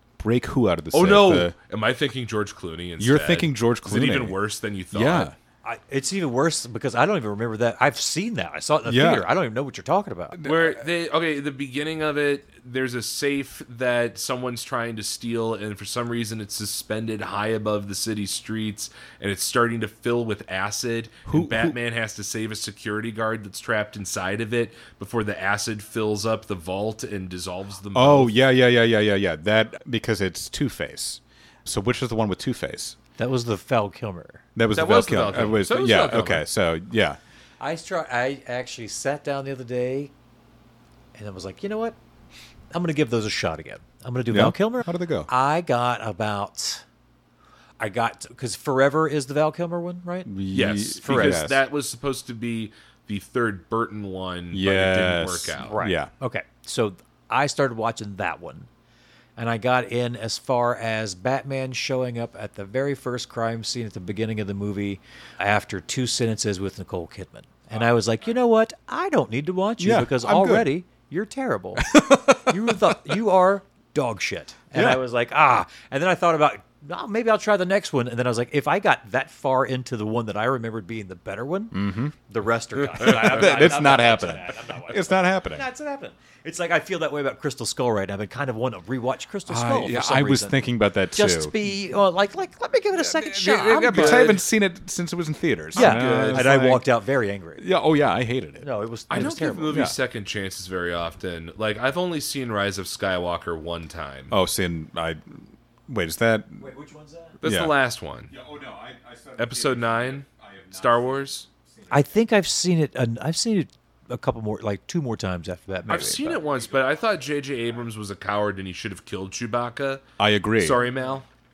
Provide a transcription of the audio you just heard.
Break who out of the? Oh safe? uh, no! The- Am I thinking George Clooney? Instead? You're thinking George Is it even Clooney. worse than you thought? yeah. I, it's even worse because I don't even remember that. I've seen that. I saw it in the Yeah. theater. I don't even know what you're talking about. Where they okay, the beginning of it, there's a safe that someone's trying to steal, and for some reason it's suspended high above the city streets, and it's starting to fill with acid. and Batman has to save a security guard that's trapped inside of it before the acid fills up the vault and dissolves the. Oh mouth. yeah, yeah, yeah, yeah, yeah, yeah. That because it's Two Face. So which is the one with Two Face? That was the Val Kilmer. That was That the Val was the Kilmer. Val Kilmer. It was- So it was yeah. Val Kilmer. Okay. So yeah. I start, I actually sat down the other day, and I was like, you know what? I'm going to give those a shot again. I'm going to do Yeah? Val Kilmer. How did they go? I got about, I got because Forever is the Val Kilmer one, right? yes, Correct. because that was supposed to be the third Burton one, but it Yes. didn't work out. Right. Yeah. Okay. So I started watching that one, and I got in as far as Batman showing up at the very first crime scene at the beginning of the movie after two sentences with Nicole Kidman. And I was like, you know what? I don't need to watch you Yeah, because I'm good. already you're terrible. you thought you are dog shit. And Yeah. I was like, ah. And then I thought about no, maybe I'll try the next one. And then I was like, if I got that far into the one that I remembered being the better one, Mm-hmm. the rest are gone. I- I'm not- it's I'm not watching happening. that. I'm not watching It's not happening. No, it's not happening. It's like I feel that way about Crystal Skull right now. I've been kind of want to rewatch Crystal I- Skull. yeah, for some I was reason. thinking about that too. just to be uh, like, like, let me give it a second Yeah, shot. yeah, I'm because good. I haven't seen it since it was in theaters. Yeah, Uh, and it's I like- walked out very angry. Yeah, oh yeah, I hated it. No, it was. It I was don't give terrible. movies Yeah. second chances very often. Like I've only seen Rise of Skywalker one time. Oh, seeing I wait, is that Wait, which one's that? That's yeah. the last one. oh no, I, I Episode nine, Star Wars. I think I've seen it. an- I've seen it a couple more, like two more times after that. Maybe, I've seen but- it once, but I thought J.J. Abrams was a coward and he should have killed Chewbacca. I agree. Sorry, Mal.